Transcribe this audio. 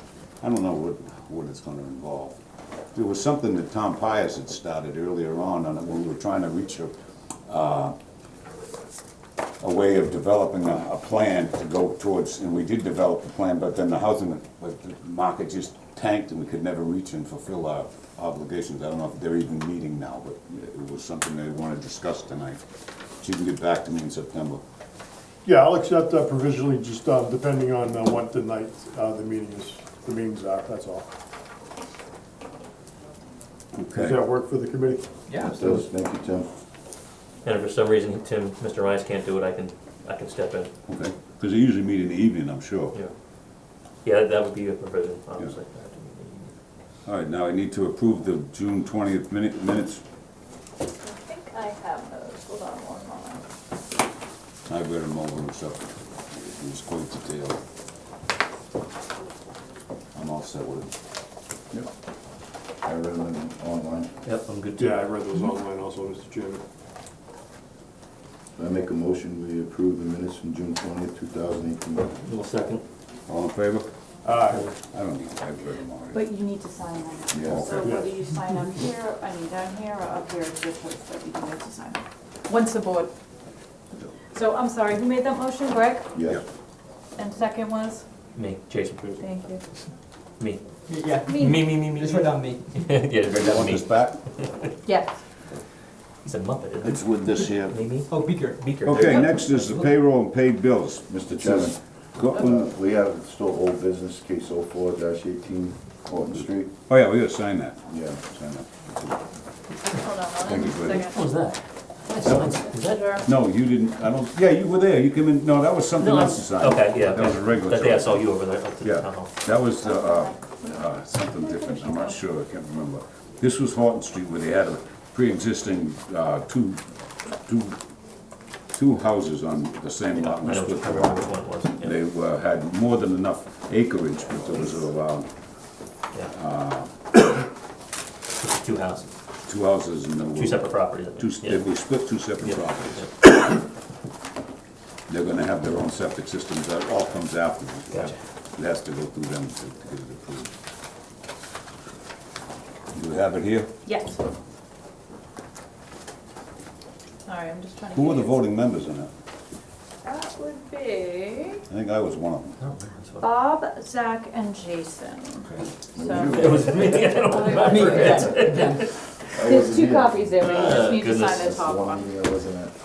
I don't know what, what it's gonna involve. There was something that Tom Pius had started earlier on, on it, when we were trying to reach a, uh, a way of developing a, a plan to go towards, and we did develop the plan, but then the housing, but the market just tanked and we could never reach and fulfill our obligations. I don't know if they're even meeting now, but it was something they wanna discuss tonight. She can get back to me in September. Yeah, I'll accept that provisionally, just uh, depending on uh, what the night, uh, the meeting is, the meetings are, that's all. Does Okay. that work for the committee? Yeah. That does, thank you, Tim. And if for some reason Tim, Mr. Ryan's can't do it, I can, I can step in, Okay, cause they usually meet in the evening, I'm sure. yeah. Yeah, that would be a provision, obviously. All right, now I need to approve the June twentieth minute, minutes. I think I have those, hold on one moment. I read them over myself. It was quite detailed. I'm all set with it. Yep. I read them online. Yep, I'm good Yeah, I read those online also, Mr. Chairman. I make a motion, we approve the minutes from June twentieth, two thousand eighteen. Well, second. All in favor? Aye. I don't need, I've read them already. But you need to sign them. Yeah. So Okay. whether you sign up here, I mean down here or up here, it's your choice, but you need to sign. Once the board. So I'm sorry, who made that motion, Greg? Yes. And second was? Me, Jason Cruiser. Thank you. Me. Yeah, Me. Me, me, me, me. just write down me. Yeah, very You down want me. this back? Yes. He's a Muppet, isn't It's with this here. he? Me, me. Oh, Beaker. Beaker. there you Okay, go. next is the payroll and paid bills. Mr. Chairman, Go- uh, we have still old business, case oh four dash eighteen, Horton Street. Oh, yeah, we gotta sign that. Yeah. Sign that. Hold on Thank you, one Greg. What second. was that? That's, that's, is that? Sure. No, you didn't, I don't, yeah, you were there, you came in, no, that was something No, else to that's, sign. okay, yeah. That was a regular. That day I saw you over there, up to the town Yeah, hall. that was, uh, uh, something different, I'm not sure, I can't remember. This was Horton Street where they had a pre-existing, uh, two, two, two houses on the same Yeah, lot. I and know, I split the remember lot. which one it was, They were, had more than enough acreage, but there was uh, allowed yeah, yeah. uh, Just Two houses, two houses and there were. two separate properties. I think. Two, they Yeah. we split two separate Yeah. properties. They're gonna have their own septic systems, that all comes afterwards. Gotcha. It has to go through them to to get it approved. You have it here? Yes. Sorry, I'm just trying to. Who were the get you- voting members in it? That would be I think I was one of them. I don't remember this one. Bob, Zach, and Jason. So. It was me, I don't Me, remember yeah. it. I There's wasn't two here. copies there, but you Ah, just need to goodness. sign the Uh, That's the top one one. meeting I wasn't at.